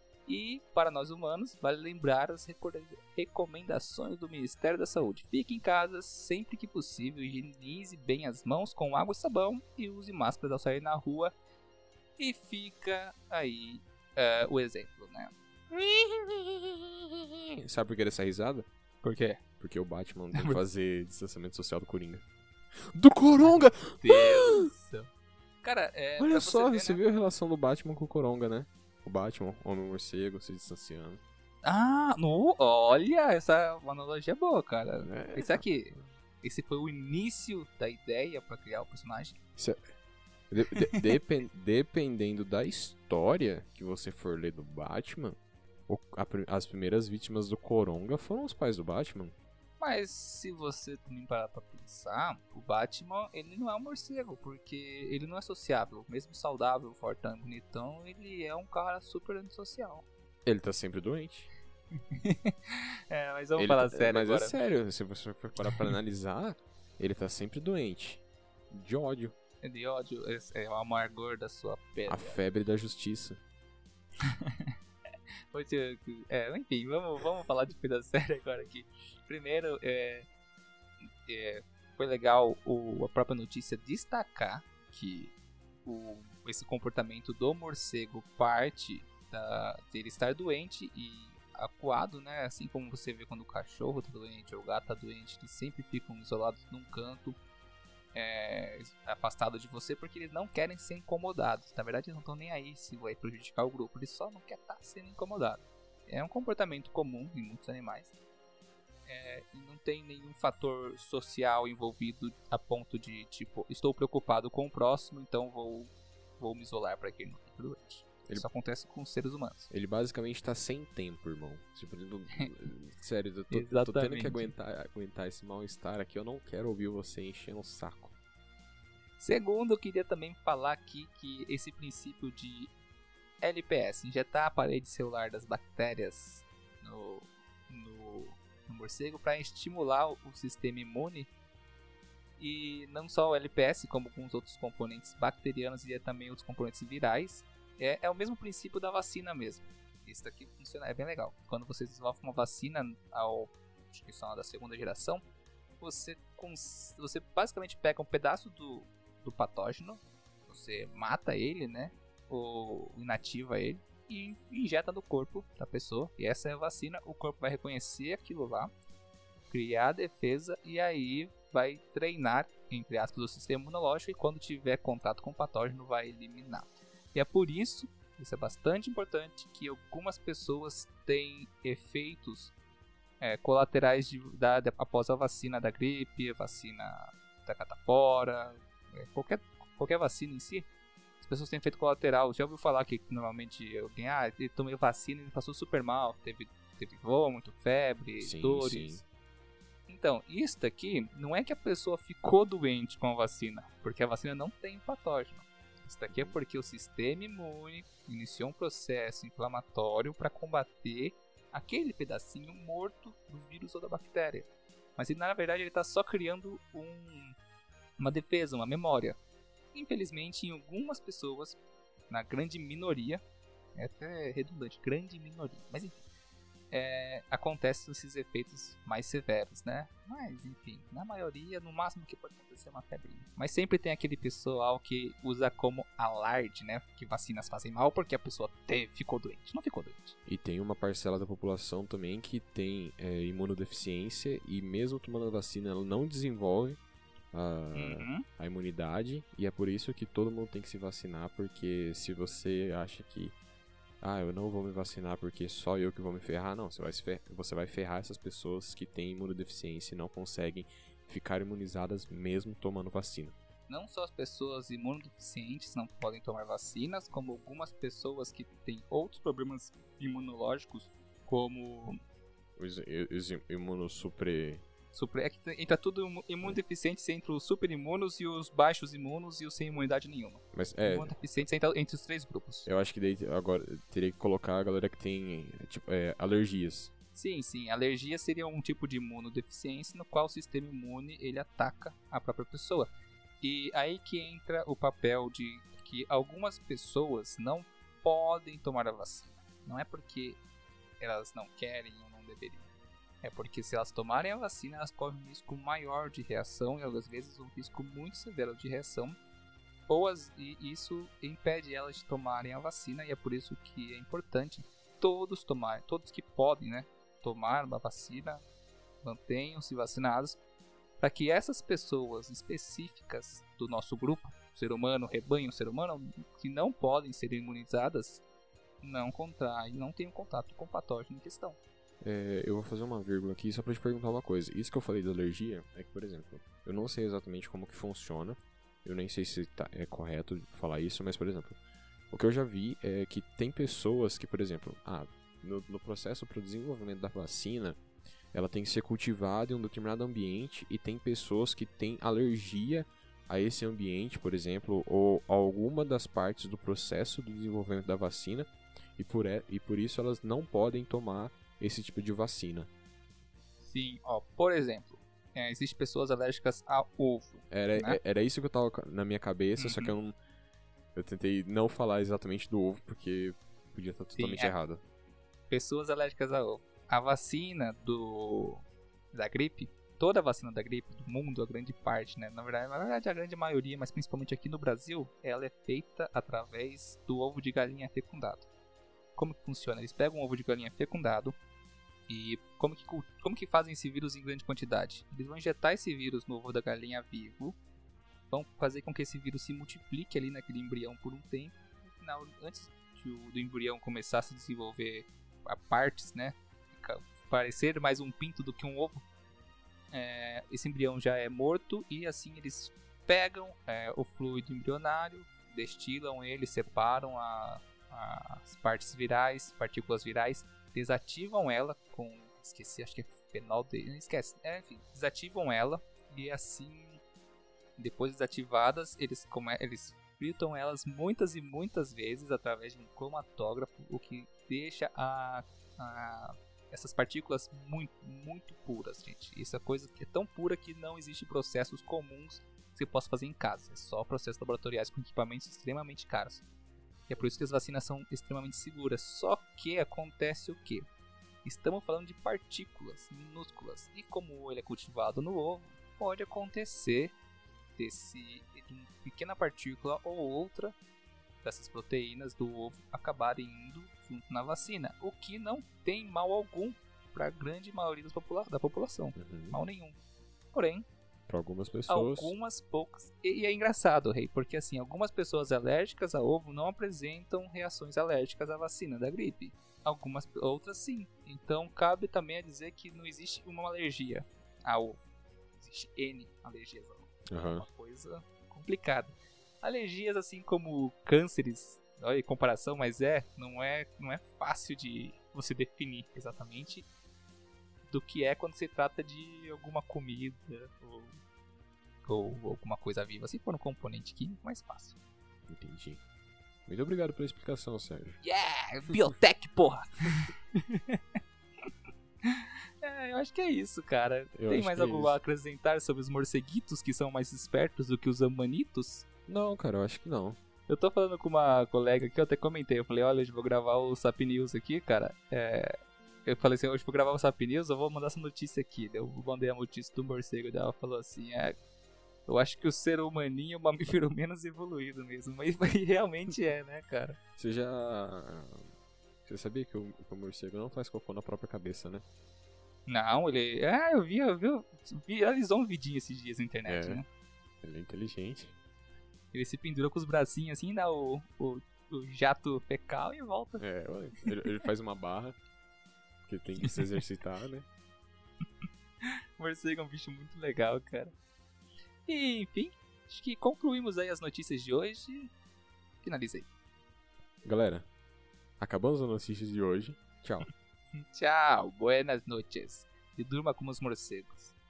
E, para nós humanos, vale lembrar as recomendações do Ministério da Saúde. Fique em casa sempre que possível, higienize bem as mãos com água e sabão e use máscaras ao sair na rua. E fica aí é, o exemplo, né? Sabe por que dessa risada? Por quê? Porque o Batman tem que fazer distanciamento social do Coringa. Do Coronga! Deus. Cara, é. Olha só, ver, você né? viu a relação do Batman com o Coronga, né? O Batman, Homem-Morcego, se distanciando. Ah, no, olha, essa analogia é boa, cara. É, Pensar que esse foi o início da ideia pra criar o personagem. De- de- depen- dependendo da história que você for ler do Batman, o- a as primeiras vítimas do Coronga foram os pais do Batman. Mas se você também parar pra pensar, o Batman, ele não é um morcego, porque ele não é sociável. Mesmo saudável, fortão, bonitão, ele é um cara super antissocial. Ele tá sempre doente. É, mas vamos Ele falar tá- sério Mas agora. é sério, se você for parar pra analisar, ele tá sempre doente. De ódio. De ódio, é o amargor da sua pele. A febre da justiça. Hoje, é, enfim, vamos, vamos falar de coisa séria agora aqui. Primeiro, é, é, foi legal o, a própria notícia destacar que o, esse comportamento do morcego parte da, dele estar doente e acuado, né? Assim como você vê quando o cachorro tá doente ou o gato tá doente, eles sempre ficam isolados num canto, é, afastado de você porque eles não querem ser incomodados. Na verdade, eles não estão nem aí se vai prejudicar o grupo, eles só não querem estar sendo incomodados. É um comportamento comum em muitos animais. é, e não tem nenhum fator social envolvido a ponto de, tipo, estou preocupado com o próximo, então vou, vou me isolar para que ele não fique doente. Ele- Isso acontece com os seres humanos. Ele basicamente tá sem tempo, irmão. Tipo, não- Sério, eu tô, tô tendo que aguentar, aguentar esse mal-estar aqui. Eu não quero ouvir você enchendo o saco. Segundo, eu queria também falar aqui que esse princípio de LPS, injetar a parede celular das bactérias no, no, no morcego para estimular o, o sistema imune e não só o LPS, como com os outros componentes bacterianos e também outros componentes virais, é, é o mesmo princípio da vacina mesmo. Isso daqui funciona, é bem legal. Quando você desenvolve uma vacina ao acho que são da segunda geração, você, você basicamente pega um pedaço do, do patógeno, você mata ele, né? Ou inativa ele e injeta no corpo da pessoa. E essa é a vacina. O corpo vai reconhecer aquilo lá, criar a defesa e aí vai treinar, entre aspas, o sistema imunológico e quando tiver contato com o patógeno vai eliminar. E é por isso, isso é bastante importante, que algumas pessoas têm efeitos é, colaterais de, da, da- após a vacina da gripe, a vacina da catapora, qualquer, qualquer vacina em si, as pessoas têm efeito colateral. Já ouviu falar que normalmente alguém, ah, ele tomou vacina e passou super mal, teve, teve vômito, febre, Sim, dores. sim. Então, isso daqui não é que a pessoa ficou doente com a vacina, porque a vacina não tem patógeno. Isso daqui é porque o sistema imune iniciou um processo inflamatório para combater aquele pedacinho morto do vírus ou da bactéria. Mas ele, na verdade ele está só criando um- uma defesa, uma memória. Infelizmente, em algumas pessoas, na grande minoria, é até redundante, grande minoria, mas enfim, é, acontecem esses efeitos mais severos, né? Mas enfim, na maioria, no máximo que pode acontecer é uma febrinha. Mas sempre tem aquele pessoal que usa como alarde, né? Que vacinas fazem mal porque a pessoa teve, ficou doente. Não ficou doente. E tem uma parcela da população também que tem é, imunodeficiência e mesmo tomando a vacina ela não desenvolve a, Uhum. a imunidade e é por isso que todo mundo tem que se vacinar porque se você acha que ah, eu não vou me vacinar porque só eu que vou me ferrar, não, você vai, se fer- você vai ferrar essas pessoas que têm imunodeficiência e não conseguem ficar imunizadas mesmo tomando vacina. Não só as pessoas imunodeficientes não podem tomar vacinas, como algumas pessoas que têm outros problemas imunológicos, como Os, os imunossupre... Supre- é que entra tudo imu- imunodeficientes entre os super imunos e os baixos imunos e os sem imunidade nenhuma. Mas é, Imunodeficientes entra entre os três grupos. eu acho que daí agora teria que colocar a galera que tem tipo, é, alergias. Sim, sim. Alergia seria um tipo de imunodeficiência no qual o sistema imune ele ataca a própria pessoa. E aí que entra o papel de que algumas pessoas não podem tomar a vacina. Não é porque elas não querem ou não deveriam. É porque se elas tomarem a vacina, elas correm um risco maior de reação e às vezes um risco muito severo de reação. Ou as, e isso impede elas de tomarem a vacina e é por isso que é importante todos tomarem, todos que podem, né, tomar uma vacina, mantenham-se vacinados, para que essas pessoas específicas do nosso grupo, ser humano, rebanho, ser humano, que não podem ser imunizadas, não contraem, não tenham contato com o patógeno em questão. É, eu vou fazer uma vírgula aqui só pra te perguntar uma coisa. Isso que eu falei da alergia é que, por exemplo, eu não sei exatamente como que funciona. Eu nem sei se tá- é correto falar isso, mas, por exemplo, o que eu já vi é que tem pessoas que, por exemplo, ah, no, no processo para o desenvolvimento da vacina, ela tem que ser cultivada em um determinado ambiente e tem pessoas que têm alergia a esse ambiente, por exemplo, ou alguma das partes do processo do desenvolvimento da vacina e por, e- e por isso elas não podem tomar esse tipo de vacina. Sim, ó, por exemplo, é, existem pessoas alérgicas a ovo. Era, Né? era isso que eu tava na minha cabeça, só que eu não. Eu tentei não falar exatamente do ovo, porque podia estar totalmente é. errado. Pessoas alérgicas a ovo. A vacina do da gripe, toda a vacina da gripe do mundo, a grande parte, né? Na verdade, na verdade a grande maioria, mas principalmente aqui no Brasil, ela é feita através do ovo de galinha fecundado. Como que funciona? Eles pegam um ovo de galinha fecundado e como que, como que fazem esse vírus em grande quantidade? Eles vão injetar esse vírus no ovo da galinha vivo, vão fazer com que esse vírus se multiplique ali naquele embrião por um tempo. No final, antes o- do embrião começar a se desenvolver a partes, né? parecer mais um pinto do que um ovo, é, esse embrião já é morto e assim eles pegam é, o fluido embrionário, destilam ele, separam a, a, as partes virais, partículas virais, desativam ela com. Esqueci, acho que é fenol. De, esquece. É, enfim, desativam ela e assim, depois desativadas, eles, come, eles fritam elas muitas e muitas vezes através de um cromatógrafo, o que deixa a, a essas partículas muito, muito puras, gente. Isso é coisa que é tão pura que não existe processos comuns que você possa fazer em casa. É só processos laboratoriais com equipamentos extremamente caros. É por isso que as vacinas são extremamente seguras. Só que acontece o que? Estamos falando de partículas minúsculas. E como ele é cultivado no ovo, pode acontecer desse, de uma pequena partícula ou outra dessas proteínas do ovo acabarem indo junto na vacina, o que não tem mal algum para a grande maioria popula da população, Uhum. mal nenhum. Porém, Pra algumas pessoas. algumas poucas. E, e é engraçado, Rei, porque assim, algumas pessoas alérgicas a ovo não apresentam reações alérgicas à vacina da gripe. Algumas outras sim. Então cabe também a dizer que não existe uma alergia a ovo. Existe N alergias a ovo. É Aham. uma coisa complicada. Alergias assim como cânceres, olha comparação, mas é, não é, não é fácil de você definir exatamente do que é quando se trata de alguma comida ou, ou alguma coisa viva. Se for um componente químico, mais fácil. Entendi. Muito obrigado pela explicação, Sérgio. Yeah! Biotech, porra! é, eu acho que é isso, cara. Eu Tem mais é algo isso. a acrescentar sobre os morceguitos que são mais espertos do que os amanitos? Não, cara, eu acho que não. Eu tô falando com uma colega que eu até comentei. Eu falei, olha, eu vou gravar o Sap News aqui, cara. É... Eu falei assim, hoje eu vou gravar o Sap News, eu vou mandar essa notícia aqui. Eu mandei a notícia do morcego dela, falou assim, é... Eu acho que o ser humaninho é o mamífero menos evoluído mesmo. Mas mas realmente é, né, cara? Você já. Você sabia que o, que o morcego não faz cocô na própria cabeça, né? Não, ele... Ah, eu vi, eu vi... Viralizou um vidinho esses dias na internet, É. né? Ele é inteligente. Ele se pendura com os bracinhos assim, dá o, o, o jato fecal e volta. É, ele faz uma barra. Porque tem que se exercitar, né? Morcego é um bicho muito legal, cara. E, enfim, acho que concluímos aí as notícias de hoje. Finalizei. Galera, acabamos as notícias de hoje. Tchau. Tchau, buenas noches. E durma como os morcegos.